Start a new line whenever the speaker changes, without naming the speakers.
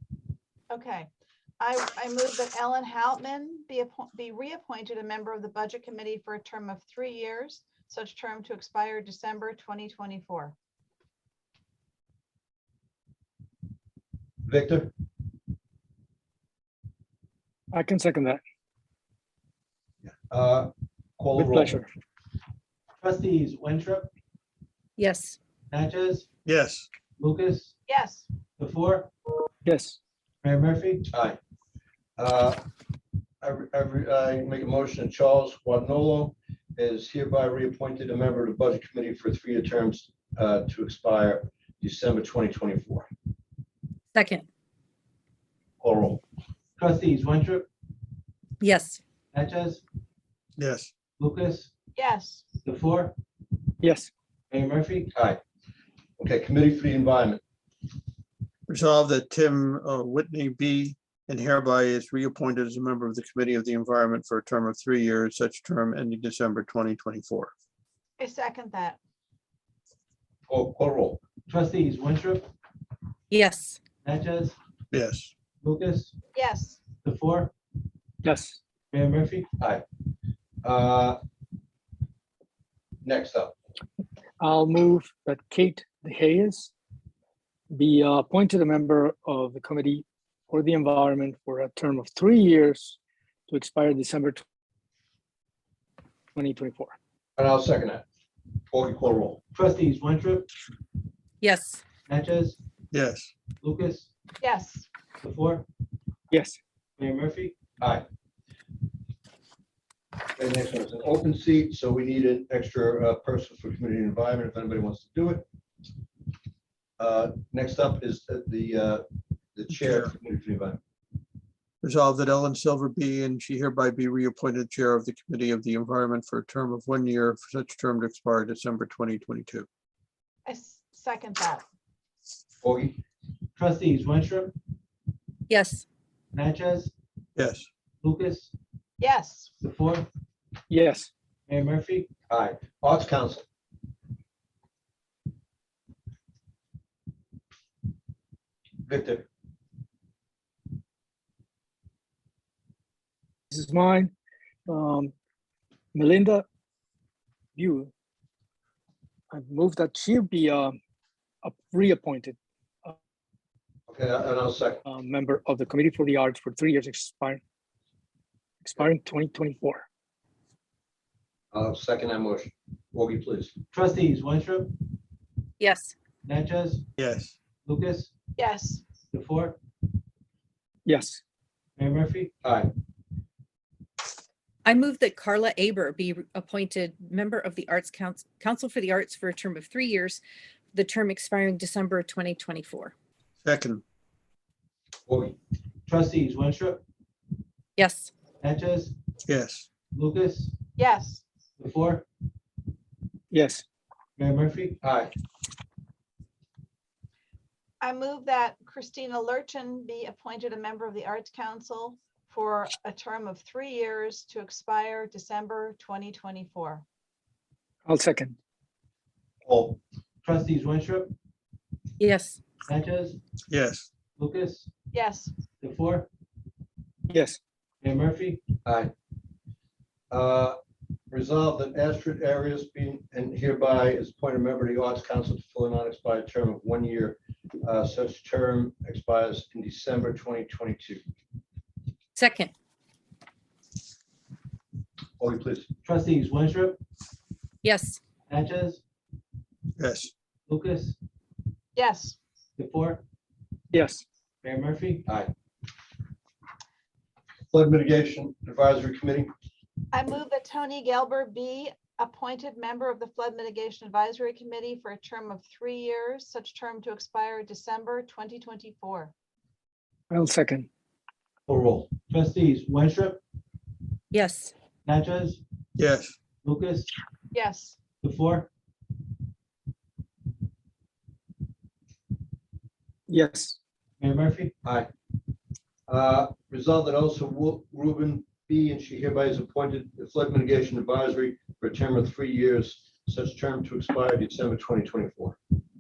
Okay, I, I move that Ellen Houtman be, appo- be reappointed a member of the Budget Committee for a term of three years, such term to expire December 2024.
Victor,
I can second that
uh, call the
with
roll.
pleasure.
Trustees Winthrop,
yes,
Natchez,
yes,
Lucas,
Yes,
the four,
Yes,
Mayor Murphy,
Aye. Uh, I, I, I make a motion, that Charles Guanolo is hereby reappointed a member of the Budget Committee for three-year terms uh, to expire December 2024.
second,
Call roll.
trustees Winthrop,
yes,
Natchez,
yes,
Lucas,
yes,
the four,
yes,
Mayor Murphy,
Aye. Okay, Committee for the Environment,
resolve that Tim uh, Whitney be and hereby is reappointed as a member of the Committee of the Environment for a term of three years, such term ending December twenty twenty-four.
I second that.
call, call roll.
trustees Winthrop,
yes,
Natchez,
Yes,
Lucas,
Yes,
the four,
yes,
Mayor Murphy,
Uh, Next up,
I'll move that Kate DeHayes be uh, appointed a member of the Committee for the Environment for a term of three years to expire December tw- 2024.
and I'll second that. Augie, call roll.
trustees Winthrop,
yes,
Natchez,
yes,
Lucas,
yes,
the four,
Yes,
Mayor Murphy,
Aye. Okay, next one is an open seat, so we need an extra uh, person for community and environment if anybody wants to do it. Uh, Next up is the- the, uh, the chair of community and environment.
resolve that Ellen Silver be and she hereby be reappointed Chair of the Committee of the Environment for a term of one year, for such term to expire December twenty twenty-two.
I s- second that.
Augie,
trustees Winthrop,
yes,
Natchez,
Yes,
Lucas,
Yes,
the four,
yes,
Mayor Murphy,
aye. Arts Council, Victor,
this is mine. Um, Melinda, you, I move that she be um, a- reappointed
okay, and I'll second.
uh, member of the Committee for the Arts for three years expiring expiring 2024.
I'll second that motion. Augie, please.
trustees Winthrop,
yes,
Natchez,
yes,
Lucas,
yes,
the four,
Yes,
Mayor Murphy,
Aye.
I move that Carla Aber be appointed member of the Arts Council, Council for the Arts for a term of three years, the term expiring December 2024.
second,
Augie,
trustees Winthrop,
Yes,
Natchez,
yes,
Lucas,
yes,
the four,
yes,
Mayor Murphy,
aye.
I move that Christina Lurchin be appointed a member of the Arts Council for a term of three years to expire December 2024.
I'll second.
Paul,
trustees Winthrop,
yes,
Natchez,
yes,
Lucas,
Yes,
the four,
Yes,
Mayor Murphy,
Aye. Uh, Resolved that Astrid Arias being and hereby is appointed member of the Arts Council to fill a non-expired term of one year. Uh, Such term expires in December 2022.
second,
Augie, please.
trustees Winthrop,
yes,
Natchez,
yes,
Lucas,
yes,
the four,
yes,
Mayor Murphy,
Flood Mitigation Advisory Committee,
I move that Tony Gelber be appointed member of the Flood Mitigation Advisory Committee for a term of three years, such term to expire December 2024.
I'll second.
full roll.
trustees Winthrop,
yes,
Natchez,
yes,
Lucas,
Yes,
the four,
Yes,
Mayor Murphy,
Aye. Uh, Resolved that also Ru- Ruben B. and she hereby is appointed the Flood Mitigation Advisory for a term of three years. Such term to expire December 2024.